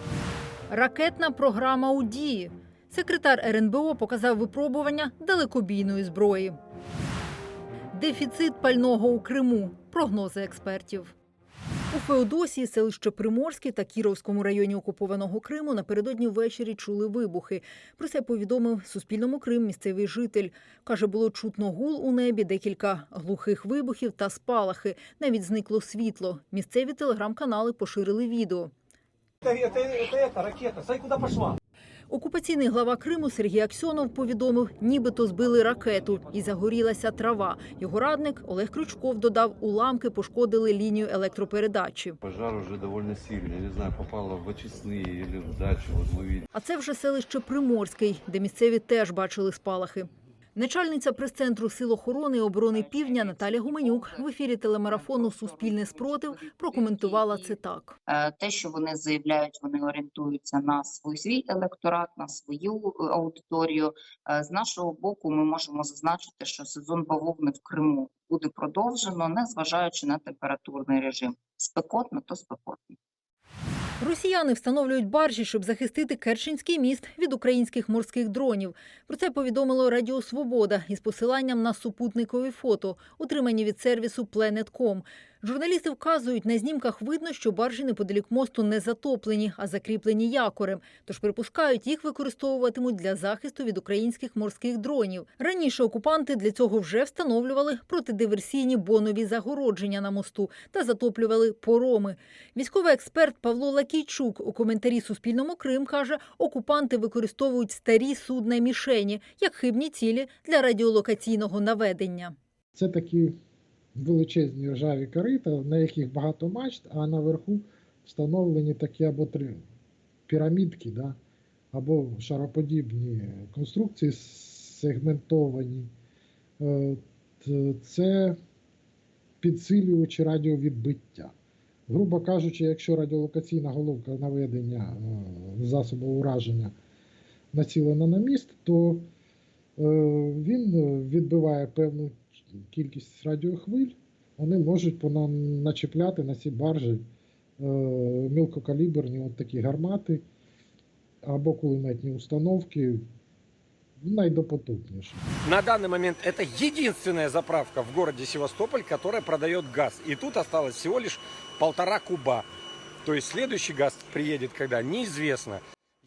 Ракетна програма у дії. Секретар РНБО показав випробування далекобійної зброї. Дефіцит пального у Криму. Прогнози експертів. У Феодосії, селище Приморське та Кіровському районі окупованого Криму напередодні ввечері чули вибухи. Про це повідомив Суспільному Крим місцевий житель. Каже, було чутно гул у небі, декілька глухих вибухів та спалахи. Навіть зникло світло. Місцеві телеграм-канали поширили відео. Це, це, це, це ракета, Сай куди пішла? Окупаційний глава Криму Сергій Аксьонов повідомив, нібито збили ракету і загорілася трава. Його радник Олег Крючков додав, уламки пошкодили лінію електропередачі. Пожар вже доволі сильний, не знаю, попало в очисні, або в дачу. А це вже селище Приморський, де місцеві теж бачили спалахи. Начальниця прес-центру Сил охорони і оборони Півдня Наталя Гуменюк в ефірі телемарафону Суспільне спротив прокоментувала це так. Е, те, що вони заявляють, вони орієнтуються на свій свій електорат, на свою е, аудиторію. Е, З нашого боку, ми можемо зазначити, що сезон бавовни в Криму буде продовжено, незважаючи на температурний режим. Спекотно, то спекотно. Росіяни встановлюють баржі, щоб захистити Керченський міст від українських морських дронів. Про це повідомило Радіо Свобода із посиланням на супутникові фото, отримані від сервісу Planet.com. Журналісти вказують, на знімках видно, що баржі неподалік мосту не затоплені, а закріплені якорем. Тож припускають, їх використовуватимуть для захисту від українських морських дронів. Раніше окупанти для цього вже встановлювали протидиверсійні бонові загородження на мосту та затоплювали пороми. Військовий експерт Павло Лакійчук у коментарі Суспільному Крим каже, окупанти використовують старі судна мішені як хибні цілі для радіолокаційного наведення. Це такі величезні ржаві корита, на яких багато мачт, а наверху встановлені такі або три пірамідки, да? або шароподібні конструкції сегментовані. Е, Це підсилювачі радіовідбиття. Грубо кажучи, якщо радіолокаційна головка наведення е, засобу ураження націлена на міст, то е, він відбиває певну кількість радіохвиль, вони можуть начепляти на ці баржі е, мілкокаліберні от такі гармати або кулеметні установки найдопотупніші. На данный момент это единственная заправка в городе Севастополь, которая продает газ. И тут осталось всего лишь полтора куба. То есть следующий газ приедет когда, неизвестно.